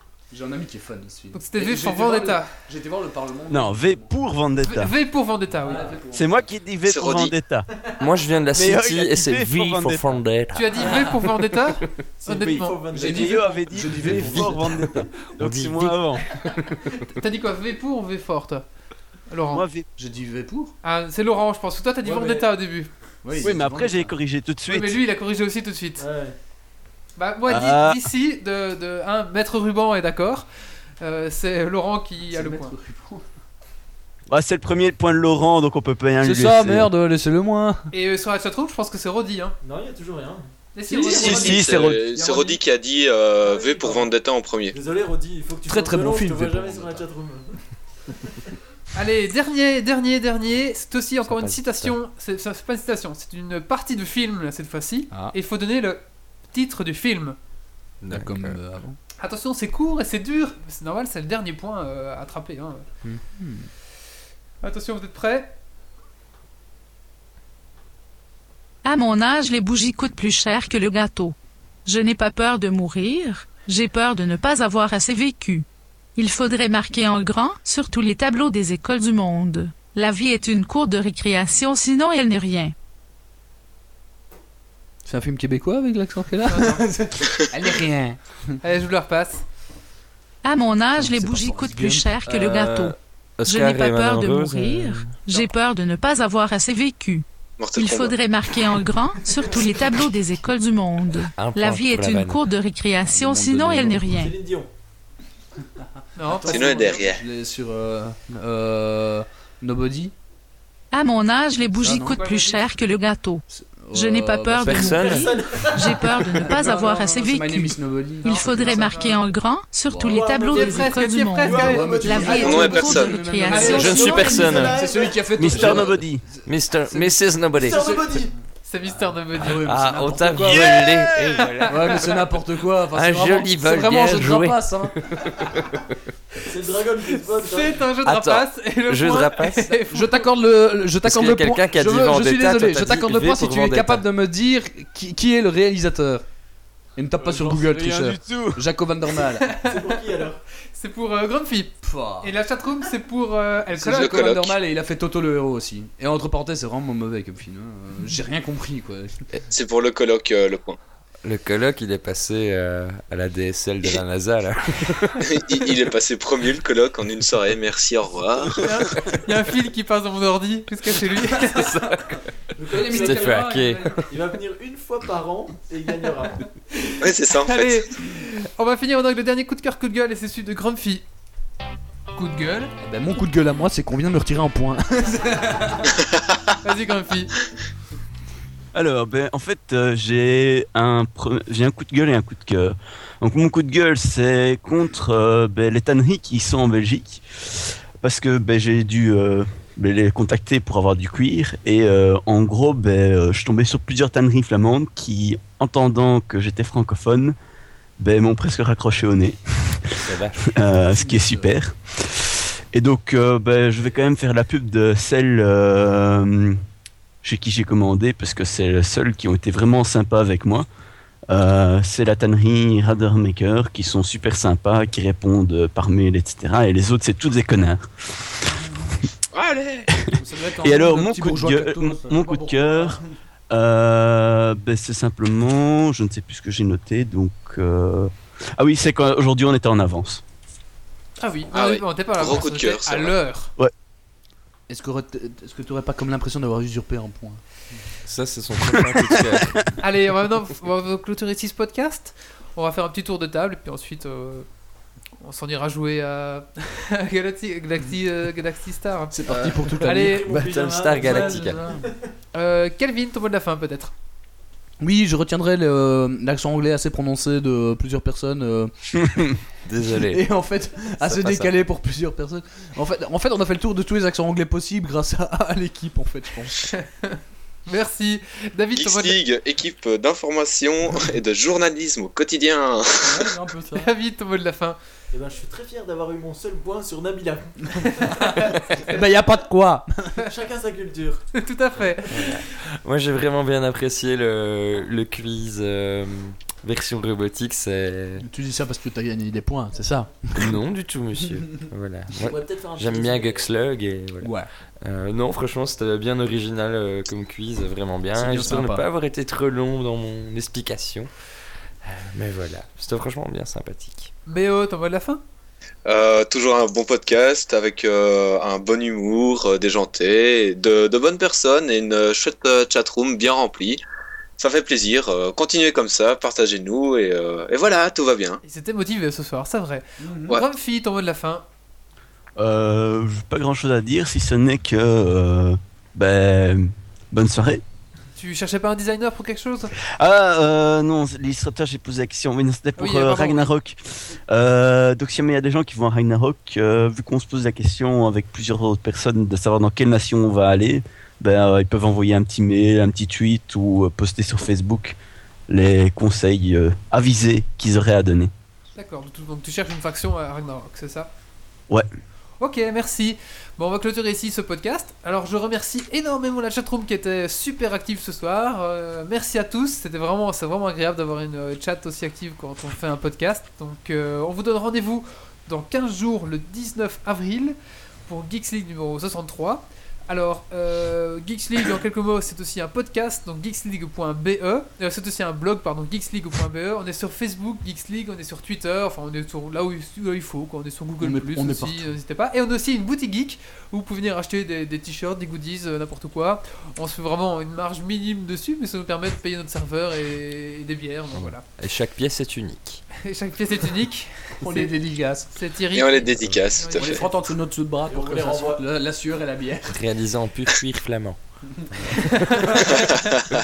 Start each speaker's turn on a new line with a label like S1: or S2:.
S1: J'ai un ami qui est fan de ce film.
S2: Donc c'était V pour Vendetta.
S1: été voir le Parlement.
S3: Non, V pour Vendetta.
S2: V pour Vendetta, oui.
S3: C'est moi qui dis V pour. Vendetta.
S4: Moi je viens de la
S3: euh,
S4: City et c'est
S3: V for
S4: Vendetta.
S2: Tu as dit V pour Vendetta Honnêtement.
S5: V for Vendetta.
S1: J'ai dit
S3: Yo avait dit V for Vendetta. Donc
S4: dit
S3: c'est moi avant.
S2: T'as dit quoi V pour ou V forte Laurent
S3: Moi V.
S1: J'ai dit V pour.
S2: Ah, c'est Laurent, je pense. que Toi, t'as dit
S5: Ouais,
S2: Vendetta au début.
S3: Oui, mais après j'ai corrigé tout de
S2: Oui,
S3: suite.
S2: mais lui, il a corrigé aussi tout de suite.
S5: Ouais.
S2: Bah, moi,
S3: Ah.
S2: d'ici, de, de un maître ruban est d'accord. Euh, c'est Laurent qui a le point.
S3: Ah, c'est le premier point de Laurent, donc on peut pas rien lui
S1: C'est ça,
S3: laisser.
S1: merde, laissez-le moi.
S2: Et euh, sur la chatroom, je pense que c'est Roddy. Hein.
S5: Non, il y a toujours rien.
S6: Si,
S2: Roddy,
S6: si, c'est
S3: Roddy.
S6: qui a dit euh, V pour Vendetta en premier.
S5: Désolé, Roddy, il faut que tu
S1: Très,
S5: sois
S1: très bon film,
S5: Je te vois
S1: V pour
S5: jamais sur la chatroom.
S2: Allez, dernier, dernier, dernier. C'est aussi encore une citation. C'est ça, c'est pas une citation, c'est une partie de film là, cette fois-ci.
S1: Ah.
S2: Et il faut donner le titre du film.
S1: Comme euh, avant.
S2: Attention, c'est court et c'est dur. C'est normal, c'est le dernier point euh, à attraper. hein. Attention, vous êtes prêts?
S7: À mon âge, les bougies coûtent plus cher que le gâteau. Je n'ai pas peur de mourir, j'ai peur de ne pas avoir assez vécu. Il faudrait marquer en grand sur tous les tableaux des écoles du monde. La vie est une cour de récréation, sinon elle n'est rien.
S1: C'est un film québécois avec l'accent qu'elle a
S2: Elle est rien. Allez, je vous le repasse.
S7: À mon âge, les bougies coûtent plus cher que le
S4: Euh,
S7: gâteau. Je
S4: Oscar
S7: n'ai pas peur de mourir.
S4: euh,
S7: J'ai peur de ne pas avoir assez vécu. Il faudrait marquer en grand sur tous les tableaux des écoles du monde. La vie est une cour de récréation, sinon elle n'est rien.
S2: Non,
S6: Sinon, est derrière.
S1: Je l'ai sur euh, euh, Nobody.
S7: À mon âge, les bougies
S1: non.
S7: coûtent plus cher que le gâteau. Je n'ai pas
S1: Euh,
S7: peur de
S4: Personne.
S7: mourir. J'ai peur de ne pas
S1: Non,
S7: avoir
S1: non,
S7: assez
S1: non,
S7: vécu. Il faudrait marquer en grand sur tous les tableaux
S5: mais
S7: des
S2: presque,
S7: écoles
S2: t'y
S7: du monde. La vie
S5: Ah,
S7: est une
S6: personne.
S7: de.
S4: Je ne suis personne.
S1: C'est celui qui a fait
S3: Mr. Nobody.
S4: Mr. Mrs. Nobody.
S5: Mr. Nobody.
S2: C'est Mister Nobody.
S1: Ah, ouais, mais c'est
S4: Ah, on
S1: n'importe
S4: t'a
S1: quoi.
S4: volé. et voilà.
S1: Ouais, mais c'est n'importe quoi. Enfin,
S4: Un
S1: c'est vraiment-
S4: joli
S1: C'est
S4: vol
S1: vraiment un
S4: bien
S1: jeu de
S4: joué.
S1: rapace, hein.
S5: C'est le Dragon qui se vote. hein.
S2: C'est un jeu de
S4: Attends,
S2: rapace et le
S4: jeu de
S2: point
S4: rapace
S2: est.
S1: Je t'accorde le, je t'accorde
S4: qu'il y a
S1: le point.
S4: quelqu'un qui a
S1: je,
S4: dit
S1: je suis
S4: Vendetta, toi,
S1: désolé,
S4: t'as
S1: je
S4: dit
S1: t'accorde le
S4: V
S1: point si
S4: pour
S1: tu es
S4: Vendetta.
S1: capable de me dire qui, qui est le réalisateur. Et ne tape pas sur Google, tricheur. Jaco Van der Maal.
S5: C'est pour qui alors
S2: C'est pour euh, Grumpy. Et la chatroom, c'est pour euh, El
S1: C'est
S2: Coloc.
S1: Jaco. Van der Maal et il a fait Toto le héros aussi. Et entre parenthèses, c'est vraiment mauvais comme film. hein. Euh, J'ai rien compris quoi.
S6: C'est pour le colloque euh, le point.
S4: Le colloque, il est passé euh, à la DSL de la NASA là.
S6: il, il est passé premier le colloque en une soirée. Merci, au revoir.
S2: Il y a un fil qui passe dans mon ordi jusqu'à chez lui.
S4: C'était fait hacker.
S5: Il va venir une fois par an et il gagnera.
S6: Ouais, c'est ça en
S2: Allez,
S6: fait.
S2: on va finir avec le dernier coup de cœur, coup de gueule, et c'est celui de Grumpy. Coup de gueule.
S1: Eh ben, mon coup de gueule à moi, c'est qu'on vient de me retirer un point.
S2: Vas-y, Grumpy.
S3: Alors, ben, en fait, euh, j'ai un, pre- j'ai un coup de gueule et un coup de cœur. Donc, mon coup de gueule, c'est contre euh, ben, les tanneries qui sont en Belgique. Parce que ben, j'ai dû euh, ben, les contacter pour avoir du cuir. Et en gros, je suis tombé sur plusieurs tanneries flamandes qui, entendant que j'étais francophone, m'ont presque raccroché au nez. Ce qui est super. Et donc, je vais quand même faire la pub de celle chez qui j'ai commandé, parce que c'est les seuls qui ont été vraiment sympas avec moi. Euh, c'est la tannerie Radermaker, qui sont super sympas, qui répondent par mail, etc. Et les autres, c'est tous des connards.
S6: Allez
S3: Et alors, mon coup, de gueule- mon- mon coup de cœur, euh, ben, c'est simplement, je ne sais plus ce que j'ai noté, donc... euh, Ah oui, c'est qu'aujourd'hui, on était en avance.
S2: Ah oui,
S6: Ah
S2: ah
S6: oui.
S2: oui, on était pas.
S6: Gros coup de cœur,
S2: à
S6: c'est vrai.
S1: Est-ce que, est-ce que tu aurais pas comme l'impression d'avoir usurpé un point
S4: Ça, c'est son prochain coup de cœur.
S2: Allez, on va maintenant on va clôturer ici ce podcast. On va faire un petit tour de table et puis ensuite euh, on s'en ira jouer à à Galaxy, Galaxy, euh, Galaxy Star.
S1: C'est parti pour toute la
S2: Allez.
S4: Battlestar Galactica.
S2: Euh, Kelvin, ton mot de la fin peut-être.
S1: Oui, je retiendrai l'accent anglais assez prononcé de plusieurs personnes. euh,
S4: Désolé.
S1: et en fait, assez décalé pour plusieurs personnes. En fait, en fait, on a fait le tour de tous les accents anglais possibles grâce à, à l'équipe, en fait, je pense.
S2: Merci. David, ton
S6: Geeks
S2: mot de
S6: League, équipe d'information et de journalisme au quotidien.
S2: David, ton mot de la fin.
S5: Et ben, je suis très fier d'avoir eu mon seul point sur Nabila.
S1: Eh ben, y a pas de quoi.
S5: Chacun sa culture.
S2: Tout à fait.
S4: Moi, j'ai vraiment bien apprécié le, le quiz euh, version robotique. C'est
S1: Tu dis ça parce que t'as gagné des points, c'est ça?
S4: Non du tout, monsieur. Voilà. J'aime bien. Guxlug et voilà.
S1: Ouais.
S4: Euh, non, franchement, c'était bien original euh, comme quiz, vraiment bien. J'espère ne pas avoir été trop long dans mon explication. Mais voilà, c'était franchement bien sympathique.
S2: Béo, ton mot de la fin?
S6: Euh, toujours un bon podcast avec euh, un bon humour, euh, déjanté, de, de bonnes personnes et une chouette euh, chatroom bien remplie. Ça fait plaisir. euh, continuez comme ça, partagez-nous et, euh, et voilà, tout va bien.
S2: Il s'était motivé ce soir, c'est vrai.
S6: Ouais.
S2: Grumpy, ton mot de la fin?
S3: Euh, pas grand chose à dire si ce n'est que. euh, ben. Bonne soirée.
S2: Tu cherchais pas un designer pour quelque chose?
S3: Ah euh, non, l'illustrateur j'ai posé la question, mais c'était pour
S2: Oui,
S3: euh. Ragnarok. Euh, donc si jamais il y a des gens qui vont à Ragnarok, euh, vu qu'on se pose la question avec plusieurs autres personnes de savoir dans quelle nation on va aller, ben euh, ils peuvent envoyer un petit mail, un petit tweet ou euh, poster sur Facebook les conseils avisés qu'ils auraient à donner.
S2: D'accord, donc tu cherches une faction à Ragnarok, c'est ça?
S3: Ouais.
S2: Ok, merci. Bon, on va clôturer ici ce podcast. Alors, je remercie énormément la chatroom qui était super active ce soir. Euh, merci à tous. C'était vraiment, c'est vraiment agréable d'avoir une euh, chat aussi active quand on fait un podcast. Donc, euh, on vous donne rendez-vous dans 15 jours, le 19 avril, pour Geeks League numéro 63. Alors, euh, Geeks League, en quelques mots, c'est aussi un podcast, donc geeksleague.be. Euh, c'est aussi un blog, pardon, geeksleague.be. On est sur Facebook, Geeks League, on est sur Twitter, enfin, on est sur là où, là où il faut, quoi. on est sur Google
S1: On est-
S2: Plus
S1: on est
S2: aussi, n'hésitez pas. Et on a aussi une boutique geek où vous pouvez venir acheter des, des t-shirts, des goodies, euh, n'importe quoi. On se fait vraiment une marge minime dessus, mais ça nous permet de payer notre serveur et, et des bières, donc voilà.
S4: Et chaque pièce est unique.
S2: Et chaque pièce est unique.
S1: On les dédicace.
S2: C'est Thierry.
S6: Et on les dédicace,
S2: on
S6: tout à
S2: les
S6: fait.
S1: frotte en dessous de notre sous-bras pour
S5: on
S1: que
S5: les
S1: ça
S5: renvoie.
S1: sorte la, la sueur et la bière.
S4: Réalisé en pur cuir flamand.